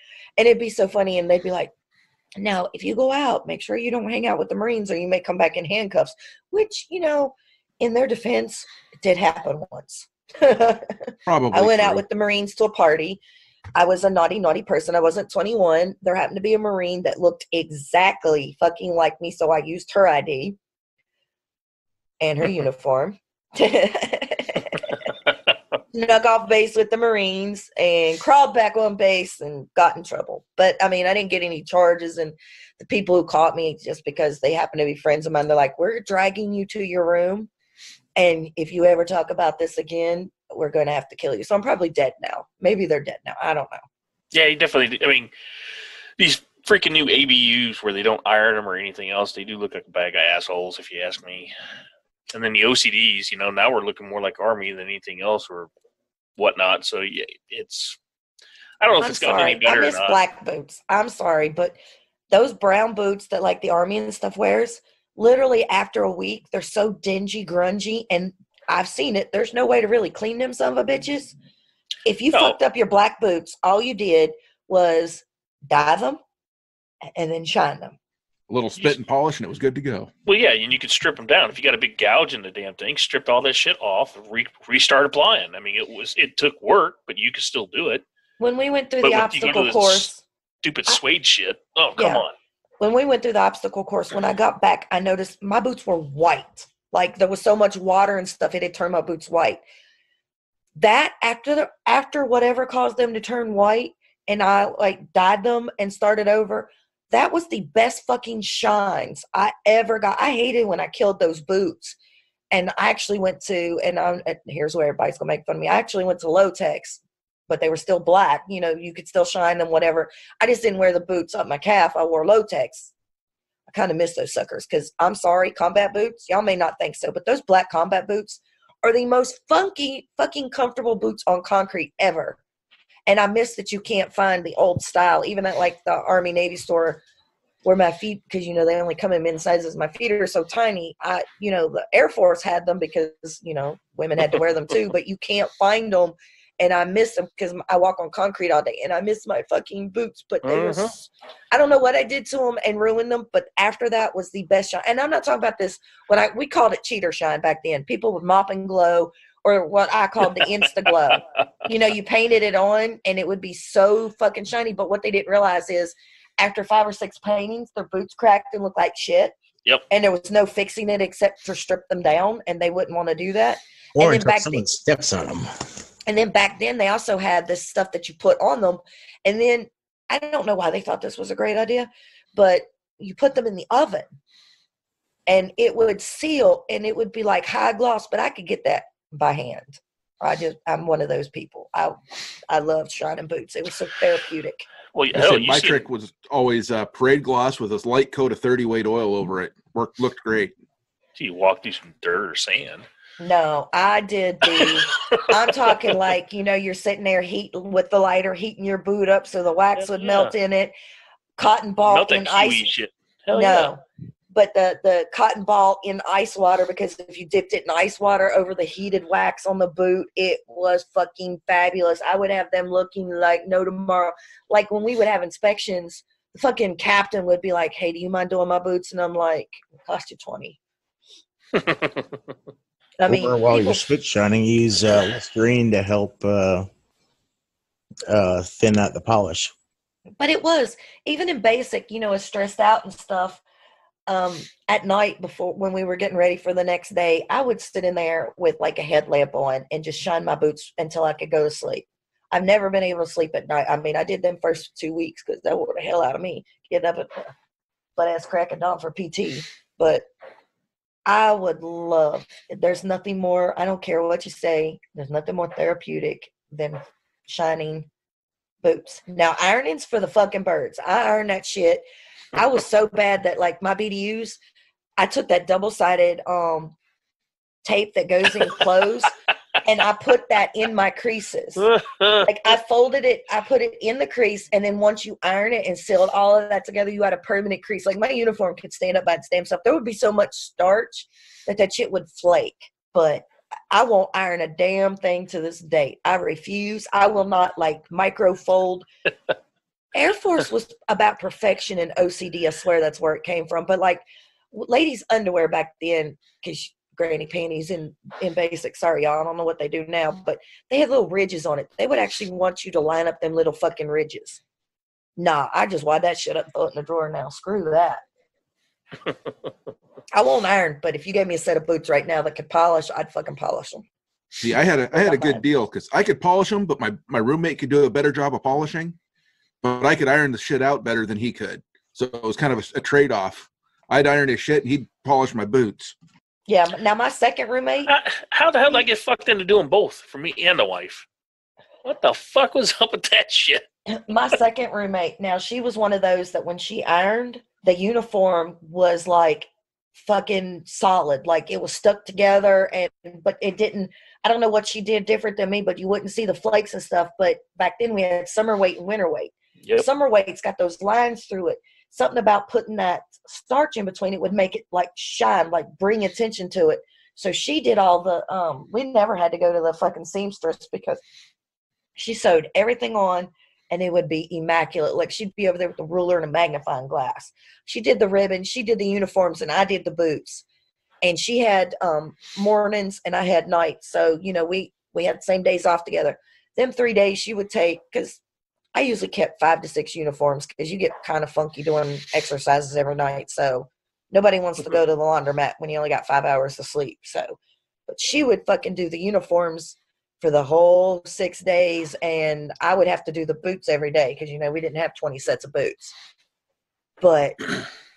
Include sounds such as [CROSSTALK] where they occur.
And it'd be so funny, and they'd be like, "Now, if you go out, make sure you don't hang out with the Marines, or you may come back in handcuffs." Which, you know, in their defense, did happen once. [LAUGHS] Probably. I went out with the Marines to a party. I was a naughty, naughty person. I wasn't 21. There happened to be a Marine that looked exactly fucking like me, so I used her ID and her [LAUGHS] uniform. [LAUGHS] Snuck off base with the Marines and crawled back on base and got in trouble. But I mean, I didn't get any charges. And the people who caught me, just because they happen to be friends of mine, they're like, We're dragging you to your room. And if you ever talk about this again, we're going to have to kill you. So I'm probably dead now. Maybe they're dead now. I don't know. Yeah, you definitely. I mean, these freaking new ABUs where they don't iron them or anything else, they do look like a bag of assholes, if you ask me. And then the OCPs, you know, now we're looking more like Army than anything else or whatnot. So yeah, it's. I don't know if I'm it's gotten sorry. any better I miss black boots. I'm sorry, but those brown boots that like the army and stuff wears, literally after a week, they're so dingy, grungy, and I've seen it. There's no way to really clean them, some of a bitches. If you No. fucked up your black boots, all you did was dye them and then shine them. a little spit and polish, and it was good to go. Well, yeah, and you could strip them down. If you got a big gouge in the damn thing, strip all that shit off, re- restart applying. I mean, it was it took work, but you could still do it. When we went through But the when you go to obstacle course, Stupid I- suede shit. Oh, come Yeah. on. When we went through the obstacle course, when I got back, I noticed my boots were white. Like there was so much water and stuff, it had turned my boots white. That after the after whatever caused them to turn white, and I like dyed them and started over. That was the best fucking shines I ever got. I hated when I killed those boots, and I actually went to and I'm here's where everybody's gonna make fun of me. I actually went to Low-Tex, but they were still black. You know, you could still shine them, whatever. I just didn't wear the boots up my calf. I wore Low-Tex. I kind of miss those suckers because I'm sorry, combat boots. Y'all may not think so, but those black combat boots are the most funky, fucking comfortable boots on concrete ever. And I miss that you can't find the old style, even at like the Army Navy store where my feet, because you know they only come in men's sizes. My feet are so tiny. I, you know, the Air Force had them because you know women had to wear them too, but you can't find them. And I miss them because I walk on concrete all day, and I miss my fucking boots. But they were, Mhm. s- I don't know what I did to them and ruined them. But after that was the best shine. And I'm not talking about this. When I we called it cheater shine back then. People would mop and glow, or what I called the insta glow. [LAUGHS] you know, you painted it on, and it would be so fucking shiny. But what they didn't realize is, after five or six paintings, their boots cracked and looked like shit. Yep. And there was no fixing it except to strip them down, and they wouldn't want to do that. Or then until back someone then- steps on them. And then back then, they also had this stuff that you put on them. And then I don't know why they thought this was a great idea, but you put them in the oven and it would seal and it would be like high gloss, but I could get that by hand. I just, I'm one of those people. I, I loved shining boots. It was so therapeutic. Well, I hell, said you my see, trick was always uh, parade gloss with a light coat of 30 weight oil over it. Worked looked great. You walk through some dirt or sand. No, I did the. [LAUGHS] I'm talking like you know you're sitting there heating with the lighter, heating your boot up so the wax Yeah, would melt in it. Cotton ball Melt that in kiwi ice. shit. Hell no, but the the cotton ball in ice water because if you dipped it in ice water over the heated wax on the boot, it was fucking fabulous. I would have them looking like no tomorrow. Like when we would have inspections, the fucking captain would be like, "Hey, do you mind doing my boots?" And I'm like, cost you 20 yeah. I mean, or while people- you're spit shining, use uh, Listerine to help uh, uh, thin out the polish. but it was even in basic you know as stressed out and stuff um at night before when we were getting ready for the next day i would sit in there with like a headlamp on and just shine my boots until i could go to sleep. I've never been able to sleep at night. I mean i did them first two weeks because that wore the hell out of me. Getting up at but ass crack of dawn for pt but i would love there's nothing more i don't care what you say there's nothing more therapeutic than shining boots. Now ironing's for the fucking birds. I iron that shit. I was so bad that like my BDUs, I took that double sided um tape that goes in [LAUGHS] clothes and I put that in my creases. Like I folded it, I put it in the crease, and then once you iron it and sealed all of that together, you had a permanent crease. Like my uniform could stand up by its damn self. There would be so much starch that that shit would flake. But I won't iron a damn thing to this date. I refuse. I will not like micro fold. [LAUGHS] Air Force was about perfection and OCD. I swear that's where it came from. But like ladies' underwear back then, because granny panties in in basic. Sorry, y'all. I don't know what they do now, mm. but they had little ridges on it. They would actually want you to line up them little fucking ridges. Nah, I just wide that shit up, throw it in the drawer now. Screw that. [LAUGHS] I won't iron, but if you gave me a set of boots right now that could polish, I'd fucking polish them. See, I had a I had a good deal because I could polish them, but my my roommate could do a better job of polishing. But I could iron the shit out better than he could, so it was kind of a, a trade off. I'd iron his shit, and he'd polish my boots. Yeah. Now my second roommate, How, how the hell did I get fucked into doing both for me and the wife? What the fuck was up with that shit? [LAUGHS] my second roommate. Now she was one of those that when she ironed, the uniform was like fucking solid, like it was stuck together, and but it didn't. I don't know what she did different than me, but you wouldn't see the flakes and stuff. But back then we had summer weight and winter weight. Yep. Summer weight's got those lines through it. Something about putting that starch in between it would make it like shine, like bring attention to it. So she did all the. um We never had to go to the fucking seamstress because she sewed everything on and it would be immaculate. Like she'd be over there with a ruler and a magnifying glass. She did the ribbon, she did the uniforms, and I did the boots. And she had um, mornings and I had nights. So you know we we had the same days off together. Them three days she would take because I usually kept five to six uniforms because you get kind of funky doing exercises every night. So nobody wants to mm-hmm. go to the laundromat when you only got five hours to sleep. So, but she would fucking do the uniforms for the whole six days and i would have to do the boots every day because you know we didn't have 20 sets of boots but